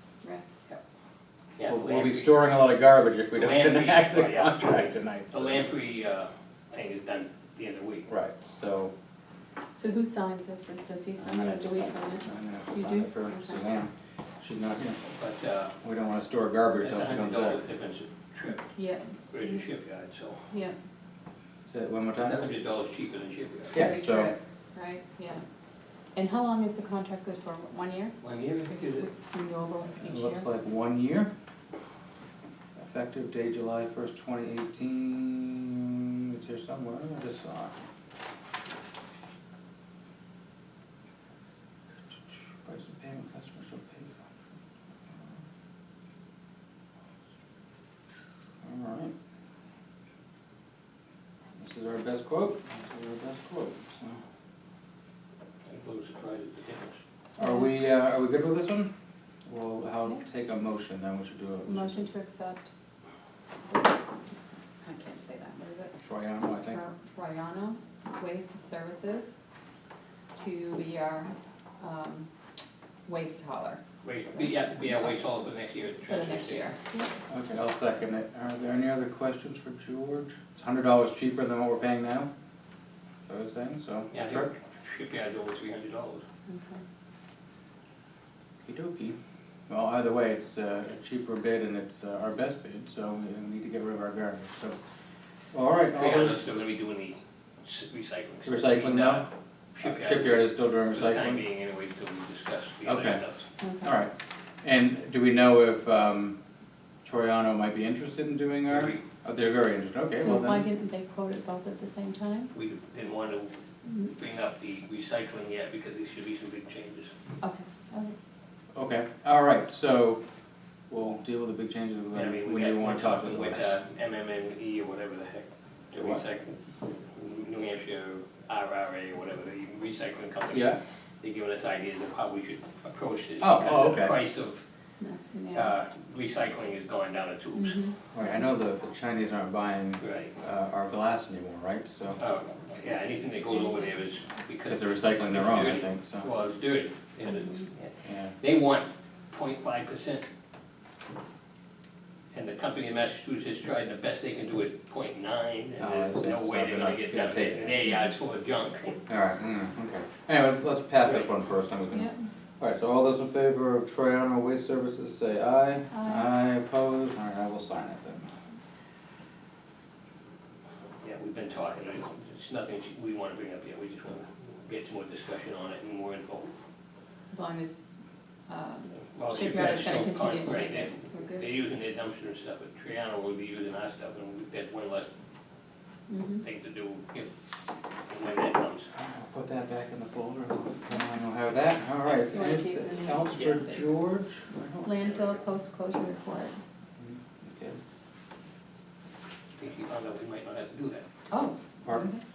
right. Yeah, We'll, the we'll be Lamprey- storing a lot of garbage if we don't Land re- enact the oh, yeah. contract tonight, The so. Lamprey, uh, thing is done the end of the week. Right, so, So who signs this, does he I'm sign it gonna or have do to we sign, sign it? I'm gonna have to You sign do? it for Okay. Suzanne, she's not here, But, uh, we don't wanna store garbage it's until she a hundred comes dollar back. difference a trip Yeah, versus shipyard, so yeah, Say it one more it's a time? hundred dollars cheaper than shipyard. Yeah, every so- trip, right, yeah. And how long is the contract good for, one year, One year, I think, is it? renewable It each year? looks like one year. Effective date July first, twenty eighteen, it's here somewhere, I just saw it. Price of payment, customer shall pay. Alright. This is our best quote, this is our best quote, so. I'm a little surprised at the difference. Are we, uh, are we good with this one? Well, I'll Yeah. take a motion, then we should do a Motion to accept. I can't say that, what is it? Troyano, I think. Tri- Triano Waste Services to be our, um, waste hauler Waste, we have, we have waste all for next year. for the next year. Okay, I'll second it. Are there any other questions for George? It's hundred dollars cheaper than what we're paying now? So I was saying, so. Yeah, I think shipyard's over three hundred dollars. Okay. Okey-dokey. Well, either way, it's uh, a cheaper bid and it's uh, our best bid, so we need to get rid of our garbage, so. All right, all Three those- hundred's still gonna be doing the s- recycling. stuff. Recycling now? Shipyard. Shipyard is still doing For the time recycling? being anyway, until we discuss the other Okay. stuff. Okay. All right. And do we know if um, Troyano might be interested in doing our, We- oh, they're very interested, okay, So well why then. didn't they quote it both at the same time? We didn't want to bring up the recycling yet because there should be some big changes. Okay, okay. Okay, all right, so we'll deal with the big changes I when mean, when we you had want one to talk to talking them. with uh, MMME or whatever the heck, the The what? recycling, New Hampshire RRA or whatever, the recycling company. Yeah, They're giving us ideas of how we should approach this Oh, because oh, of the okay. price of No, yeah. uh, recycling is going down the tubes. Mhm. right, I know the the Chinese aren't buying Right. uh, our glass anymore, right? So, Uh, Yeah, anything that goes over there is because. because they're recycling their it's own, I dirty. think, so, Well, it's dirty, and it's, yeah. They want 0.5 percent. And the company in Massachusetts tried, and the best they can do is 0.9, Oh, I and there's see. no So way they're they're gonna not get gonna that, take it. and their yard's full of junk. All right, mm, okay. Anyways, let's pass this one first, I'm gonna. Yep, All right, so all those in favor of Triano Waste Services, say aye. Aye. Aye, opposed, all right, I will sign it then. Yeah, we've been talking, it's, it's nothing sh- we wanna bring up yet, we just wanna get some more discussion on it and more info. as long as, um, Well, shipyard shipyard's is gonna still continue to con- take right, it, they- we're good. They're using their dumpster and stuff, but Triano will be using our stuff, and we- that's one less Mhm. thing to do if, and when that comes. I'll Put that back in the folder, I don't have that, all right. Yes, you wanna keep it in Anything there. else Yeah. for George? I don't- Landfill post closure report. Okay. I think he found out we might not have to do that. Oh. Pardon? okay.